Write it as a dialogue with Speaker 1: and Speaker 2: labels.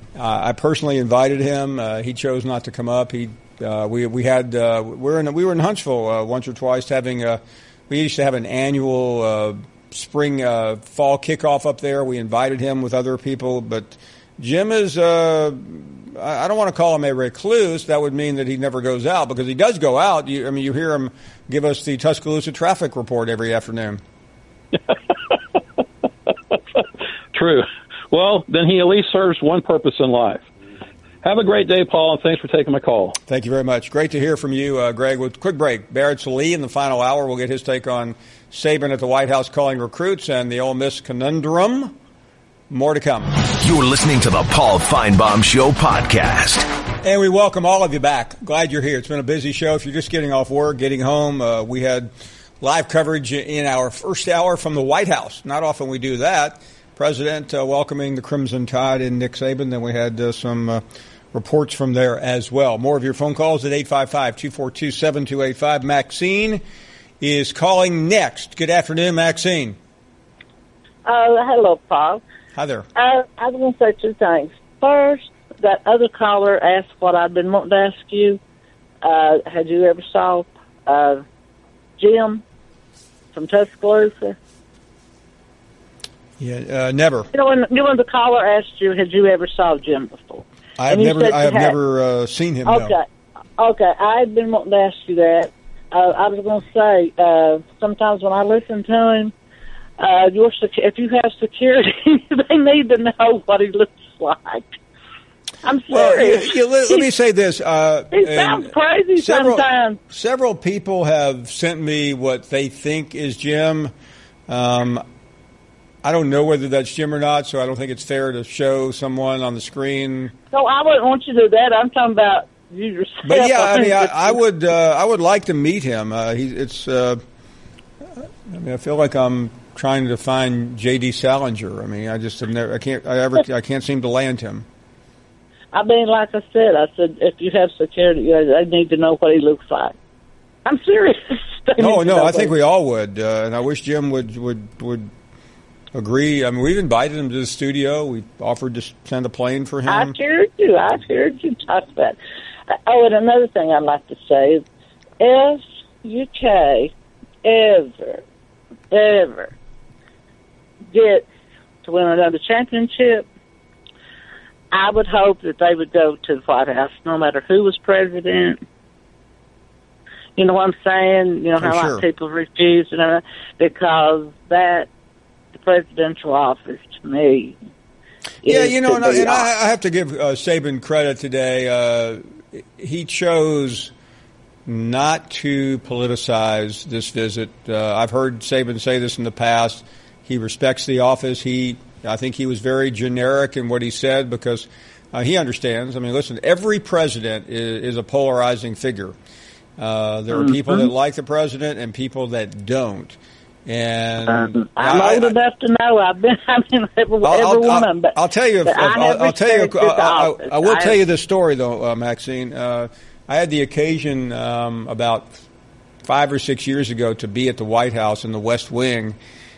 Speaker 1: Uh, I personally invited him. Uh, he chose not to come up. He uh, we we had we were in we were in Huntsville once or twice having a we used to have an annual spring fall kickoff up there. We invited him with other people, but Jim is I don't want to call him a recluse. That would mean that he never goes out because he does go out. You, I mean, you hear him give us the Tuscaloosa traffic report every afternoon.
Speaker 2: True. Well, then he at least serves one purpose in life. Have a great day, Paul, and thanks for taking my call.
Speaker 1: Thank you very much. Great to hear from you, uh, Greg. With quick break, Barrett Sallee in the final hour. We'll get his take on Saban at the White House calling recruits and the Ole Miss conundrum. More to come.
Speaker 3: You're listening to the Paul Finebaum Show podcast.
Speaker 1: And we welcome all of you back. Glad you're here. It's been a busy show. If you're just getting off work, getting home, uh, we had live coverage in our first hour from the White House. Not often we do that. President uh, welcoming the Crimson Tide and Nick Saban. Then we had uh, some uh, reports from there as well. More of your phone calls at 855-242-7285. Maxine is calling next. Good afternoon, Maxine.
Speaker 4: Uh, hello, Paul.
Speaker 1: Hi there.
Speaker 4: Uh, I was going to say two things. First, that other caller asked what I've been wanting to ask you. Uh, had you ever saw uh, Jim from Tuscaloosa?
Speaker 1: Yeah, uh, never.
Speaker 4: You know, when, you know, when the caller asked you, had you ever saw Jim before?
Speaker 1: I have never, I have
Speaker 4: had.
Speaker 1: never uh, seen him.
Speaker 4: Okay.
Speaker 1: No.
Speaker 4: Okay, I've been wanting to ask you that. Uh, I was going to say, uh, sometimes when I listen to him, uh, your sec- if you have security, they need to know what he looks like. I'm
Speaker 1: Well,
Speaker 4: serious.
Speaker 1: you- you- let, let me say this. Uh,
Speaker 4: He sounds crazy
Speaker 1: several,
Speaker 4: sometimes.
Speaker 1: Several people have sent me what they think is Jim. Um, I don't know whether that's Jim or not, so I don't think it's fair to show someone on the screen.
Speaker 4: No, I wouldn't want you to do that. I'm talking about you yourself.
Speaker 1: But yeah, I mean, I, I would, uh, I would like to meet him. Uh, he, it's, uh, I mean, I feel like I'm trying to find J.D. Salinger. I mean, I just have never, I can't, I ever, I can't seem to land him.
Speaker 4: I mean, like I said, I said if you have security, I need to know what he looks like. I'm serious.
Speaker 1: No, no, I think we all would, uh, and I wish Jim would would would agree. I mean, we've invited him to the studio. We offered to send a plane for him.
Speaker 4: I heard you. I heard you talk about. Oh, and another thing I'd like to say is, if UK ever, ever gets to win another championship, I would hope that they would go to the White House, no matter who was president. You know what I'm saying? You know how
Speaker 1: sure.
Speaker 4: like people refuse, you know, because that presidential office to me.
Speaker 1: yeah, you know, and, I, and. I, I have to give uh, Saban credit today. Uh, he chose not to politicize this visit. Uh, I've heard Saban say this in the past. He respects the office. He, I think, he was very generic in what he said because uh, he understands. I mean, listen, every president is, is a polarizing figure. Uh, there are people
Speaker 4: Mhm.
Speaker 1: that like the president and people that don't. And
Speaker 4: I'm
Speaker 1: I-
Speaker 4: old enough to know. I've been. I mean, every,
Speaker 1: I'll,
Speaker 4: every
Speaker 1: I'll-
Speaker 4: one of them. But
Speaker 1: I'll tell you. If,
Speaker 4: I
Speaker 1: I'll, I'll tell you. I, I- I will
Speaker 4: I
Speaker 1: tell you this story though, uh, Maxine. Uh, I had the occasion um, about five or six years ago to be at the White House in the West Wing,